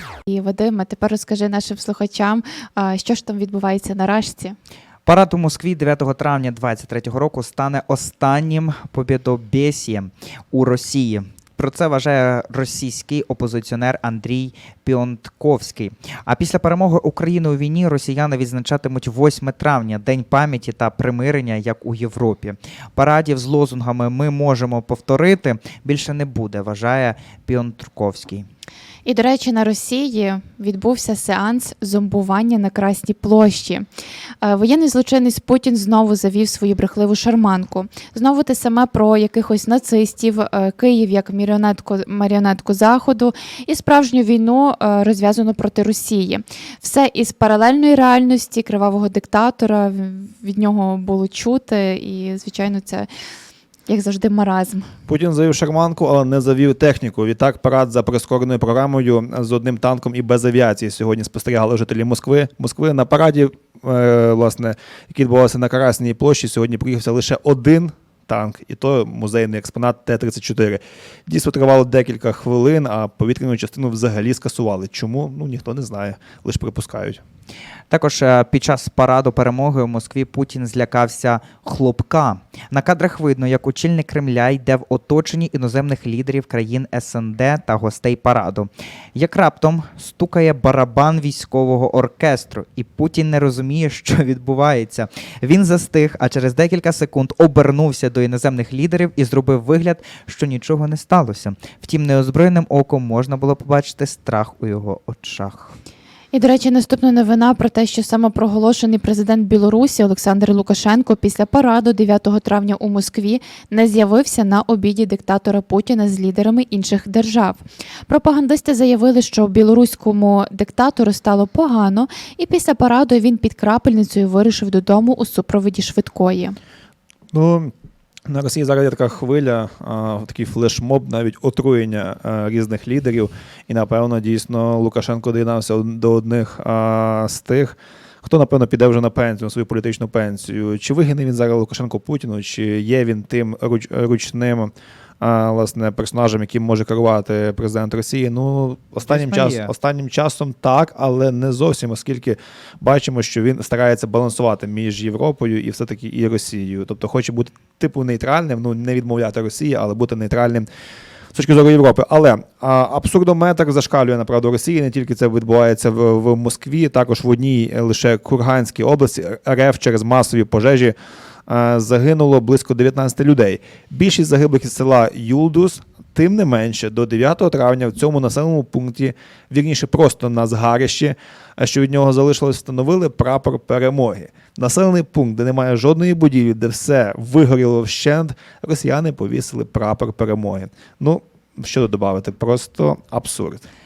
І Вадиме, тепер розкажи нашим слухачам, що ж там відбувається на рашці. Парад у Москві 9 травня 2023 року стане останнім побідобєсієм у Росії. Про це вважає російський опозиціонер Андрій Піонтковський. А після перемоги України у війні росіяни відзначатимуть 8 травня День пам'яті та примирення, як у Європі. Парадів з лозунгами Ми можемо повторити більше не буде, вважає Піонтковський. І, до речі, на Росії відбувся сеанс зомбування на Красній площі. Е, Воєнний злочинець Путін знову завів свою брехливу шарманку. Знову те саме про якихось нацистів, е, Київ як маріонетку, маріонетку Заходу і справжню війну е, розв'язану проти Росії. Все із паралельної реальності кривавого диктатора. Від нього було чути, і, звичайно, це як завжди маразм. Путін завів шарманку, але не завів техніку. Відтак парад за прискореною програмою з одним танком і без авіації сьогодні спостерігали жителі Москви. Москви на параді, е, власне, який відбувався на Красній площі, сьогодні приїхався лише один. Танк, і то музейний експонат Т-34. Дійство тривало декілька хвилин, а повітряну частину взагалі скасували. Чому? Ну ніхто не знає, лише припускають. Також е, під час параду перемоги у Москві Путін злякався хлопка. На кадрах видно, як очільник Кремля йде в оточенні іноземних лідерів країн СНД та гостей параду. Як раптом стукає барабан військового оркестру, і Путін не розуміє, що відбувається. Він застиг, а через декілька секунд обернувся до іноземних лідерів і зробив вигляд, що нічого не сталося. Втім, неозброєним оком можна було побачити страх у його очах. І, до речі, наступна новина про те, що самопроголошений президент Білорусі Олександр Лукашенко після параду 9 травня у Москві не з'явився на обіді диктатора Путіна з лідерами інших держав. Пропагандисти заявили, що білоруському диктатору стало погано, і після параду він під крапельницею вирушив додому у супроводі швидкої. Ну, на Росії зараз є така хвиля, а, такий флешмоб, навіть отруєння різних лідерів. І напевно, дійсно, Лукашенко доєднався до одних з тих, хто, напевно, піде вже на пенсію, на свою політичну пенсію. Чи вигине він зараз Лукашенко Путіну, чи є він тим руч, ручним власне, персонажем, яким може керувати президент Росії? Ну, останнім, час, останнім часом так, але не зовсім, оскільки бачимо, що він старається балансувати між Європою і все-таки і Росією. Тобто хоче бути типу нейтральним, ну не відмовляти Росії, але бути нейтральним. З точки зору Європи, але а, абсурдометр зашкалює направду Росії. Не тільки це відбувається в, в Москві, також в одній е, лише Курганській області РФ через масові пожежі е, загинуло близько 19 людей. Більшість загиблих із села Юлдус. Тим не менше, до 9 травня в цьому населеному пункті, вірніше, просто на згарищі, що від нього залишилось, встановили прапор перемоги. Населений пункт, де немає жодної будівлі, де все вигоріло вщент, росіяни повісили прапор перемоги. Ну, що додати, просто абсурд.